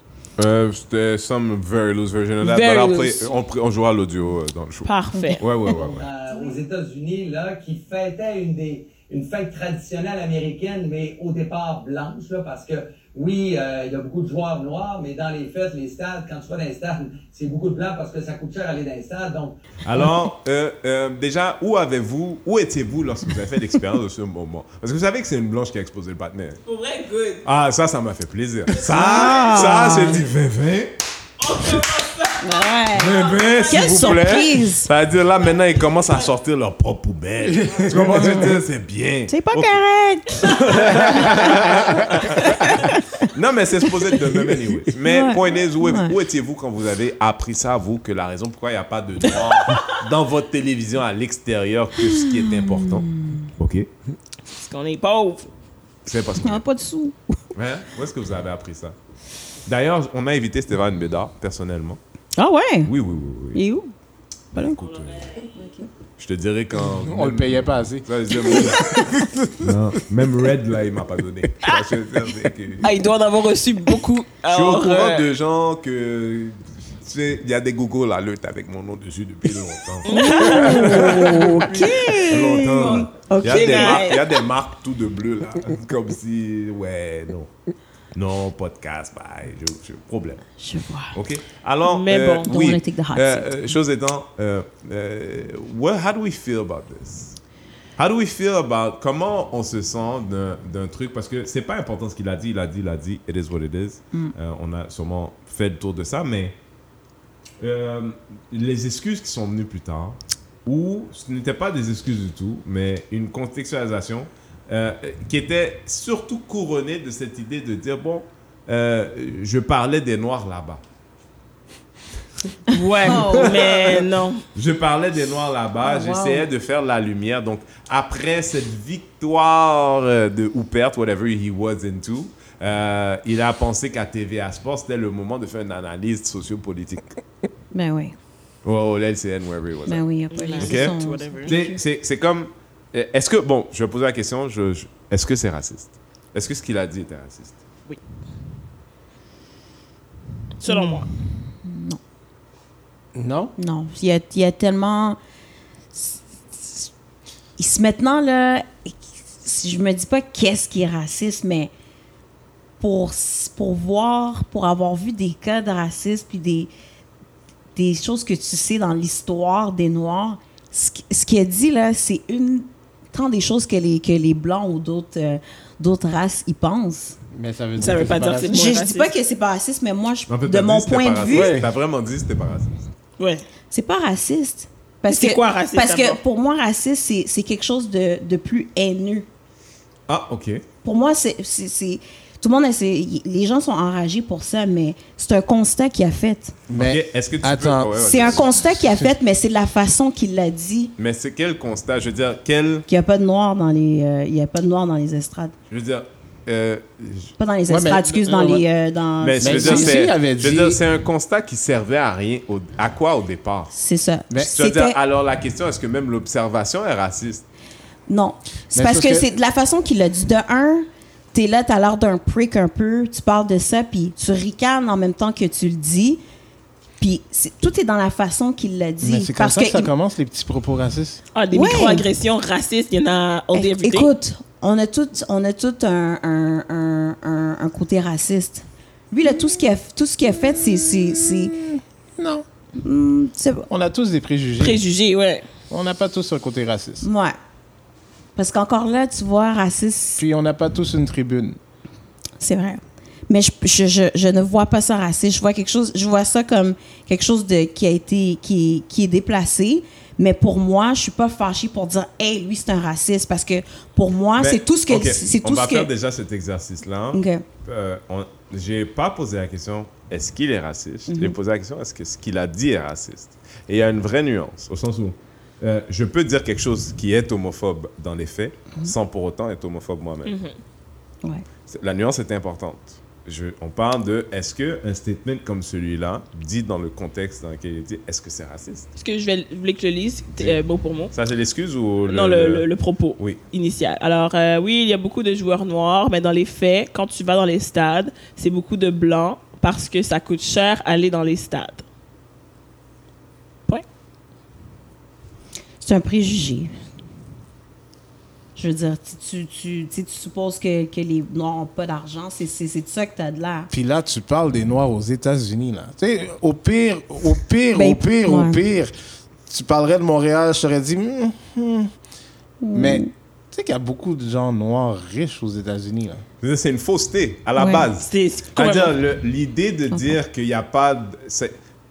Euh, C'était some very loose version of that, Very but après, loose. on, pr- on jouera à l'audio euh, dans le show. Parfait. Ouais, ouais, ouais. ouais. euh, aux États-Unis, là, qui fêtait une des une fête traditionnelle américaine, mais au départ blanche, là, parce que oui, euh, il y a beaucoup de joueurs noirs, mais dans les fêtes, les stades, quand tu vas dans les stades, c'est beaucoup de blancs parce que ça coûte cher aller dans les stades. Donc, Alors, euh, euh, déjà, où avez-vous, où étiez-vous lorsque vous avez fait l'expérience de ce moment Parce que vous savez que c'est une blanche qui a explosé le patinet. Pour vrai, good. Ah, ça, ça m'a fait plaisir. Ça, ça, c'est dit 20 Ouais. 20, s'il Quelle vous plaît. surprise. Ça veut dire là, maintenant, ils commencent à sortir leur propre poubelle. tu comprends ce que je veux dire? C'est bien. C'est pas correct. Non, mais c'est supposé être de même, anyway. Mais, Ouais. point is, où, Ouais. où étiez-vous quand vous avez appris ça, vous, que la raison pourquoi il n'y a pas de noir dans votre télévision à l'extérieur, que ce qui Hmm. est important? OK. Parce qu'on est pauvre. C'est parce que. On a pas de sous. Hein? Où est-ce que vous avez appris ça? D'ailleurs, on a invité Stéphane Bédard, personnellement. Ah ouais? Oui, oui, oui. oui. Et où? Écoute, euh, je te dirai quand. On le payait pas assez. Ça, je dis, moi, non, même Red, là, il m'a pas donné. Parce que c'est- que- Ah, il doit en avoir reçu beaucoup. Je suis au Alors, courant euh, de gens que. Tu sais, il y a des gogo la lutte avec mon nom dessus depuis longtemps. longtemps. là. Il y, a Ok, des guys. marques- il y a des marques tout de bleu, là. Comme si. Ouais, non. Non, podcast, bye. Je, je- problème. Je vois. OK? Alors. Mais euh, bon. Don't oui. wanna take the hot Euh, euh, chose étant, euh, euh, well, how do we feel about this? How do we feel about comment on se sent d'un- d'un truc parce que c'est pas important ce qu'il a dit, il a dit, il a dit, it is what it is. Mm. Euh, on a sûrement fait le tour de ça, mais euh, les excuses qui sont venues plus tard, ou ce n'étaient pas des excuses du tout, mais une contextualisation euh, qui était surtout couronnée de cette idée de dire bon, euh, je parlais des noirs là-bas. Ouais, mais non. Je parlais des Noirs là-bas, Oh, wow. j'essayais de faire la lumière. Donc, après cette victoire euh, de ou perte, whatever he was into, euh, il a pensé qu'à TVA Sports, c'était le moment de faire une analyse sociopolitique. Ben oui. Oh, l'LCN, wherever he was. Ben oui, après les Ok. sous sont- Whatever. Tu sais, C'est c'est comme. euh, Est-ce que. Bon, je vais poser la question. je- je- Est-ce que c'est raciste? Est-ce que ce qu'il a dit était raciste? Selon moi. Non? Non, il y a, il y a tellement. Ils se maintenant là. Je me dis pas qu'est-ce qui est raciste, mais pour, s- pour voir, pour avoir vu des cas de racisme puis des, des choses que tu sais dans l'histoire des Noirs, ce, qui- ce qui est dit là, c'est une tant des choses que les, que les Blancs ou d'autres euh, d'autres races y pensent. Mais ça veut dire. Ça veut que pas c'est dire la- que c'est- Je Ouais, je dis pas raciste. que c'est pas raciste, mais moi, je- En fait, de t'as mon dit c'était point pas de vue, raciste. T'as vraiment dit que c'était pas raciste. Ouais. c'est pas raciste. Parce C'est que- quoi raciste, Parce que d'abord? pour moi, raciste, c'est- c'est quelque chose de, de plus haineux. Ah, ok. Pour moi, c'est. c'est- c'est- Tout le monde, essaie- les gens sont enragés pour ça, mais c'est un constat qu'il a fait. Mais Ok, est-ce que tu peux- attends, ouais, ouais. C'est un constat qu'il a fait, mais c'est de la façon qu'il l'a dit Mais c'est quel constat Je veux dire, quel. qu'il n'y a pas de noir dans les, euh, il y a pas de noir dans les estrades. Je veux dire. euh, je- Pas dans les Ouais, estrades, mais- excuse, dans ouais. les, euh, dans. Mais je veux mais dire, si- c'est- si, il avait je veux dit- dire, c'est un constat qui servait à rien. au- à quoi au départ C'est ça. Mais- Je veux dire, C'était alors la question, est-ce que même l'observation est raciste non, c'est Mais parce c'est que, parce que- c'est de la façon qu'il l'a dit. De un, t'es là, t'as l'air d'un prick un peu. Tu parles de ça, puis tu ricanes en même temps que tu le dis. Puis c'est- tout est dans la façon qu'il l'a dit. mais c'est comme parce ça que ça il- commence, les petits propos racistes. Ah, des Ouais. micro-agressions racistes, il y en a au Éc- début. Écoute, on a tout, on a tout un, un, un- un- un côté raciste. Lui, là, tout ce qu'il a, tout ce qu'il a fait, c'est- c'est. c'est- Non. hmm, c'est- On a tous des préjugés. préjugés, ouais. on n'a pas tous un côté raciste. Ouais. Parce qu'encore là, tu vois, raciste, Puis on n'a pas tous une tribune. c'est vrai. Mais je, je, je, je ne vois pas ça raciste. Je vois quelque chose, je vois ça comme quelque chose de qui a été qui, qui est déplacé. Mais pour moi, je suis pas fâchée pour dire, hey, lui, c'est un raciste, parce que pour Ben, moi, Ah, c'est tout ce que ok, c'est On tout va ce faire que. déjà cet exercice-là. Ok. Euh, on- J'ai pas posé la question est-ce qu'il est raciste Mhm. J'ai posé la question est-ce que ce qu'il a dit est raciste Et il y a une vraie nuance, au sens où euh, je peux dire quelque chose qui est homophobe dans les faits, Mhm. sans pour autant être homophobe moi-même. Ouais. C'est- La nuance est importante. Je, on parle de est-ce que un statement comme celui-là, dit dans le contexte dans lequel il est dit, est-ce que c'est raciste Est-ce que je vais vous voulez que je le lise euh, mot pour mot? Ça, c'est l'excuse ou le, non, le, le- le propos Oui. initial. Alors, euh, oui, il y a beaucoup de joueurs noirs, mais dans les faits, quand tu vas dans les stades, c'est beaucoup de blancs parce que ça coûte cher aller dans les stades. Point. C'est un préjugé. Je veux dire, tu, tu, tu, tu sais, tu supposes que, que les Noirs n'ont pas d'argent, c'est c'est- c'est de ça que tu as de l'air. Puis là, tu parles des Noirs aux États-Unis, là. Tu sais, au pire, au pire, Ben, au pire, ouais. au pire, tu parlerais de Montréal, je t'aurais dit... Hum, hum. Mais tu sais qu'il y a beaucoup de gens noirs riches aux États-Unis, là. C'est c'est une fausseté à la Ouais. base. C'est c'est C'est-à-dire, complètement- le- l'idée de dire qu'il n'y a pas. De, c'est-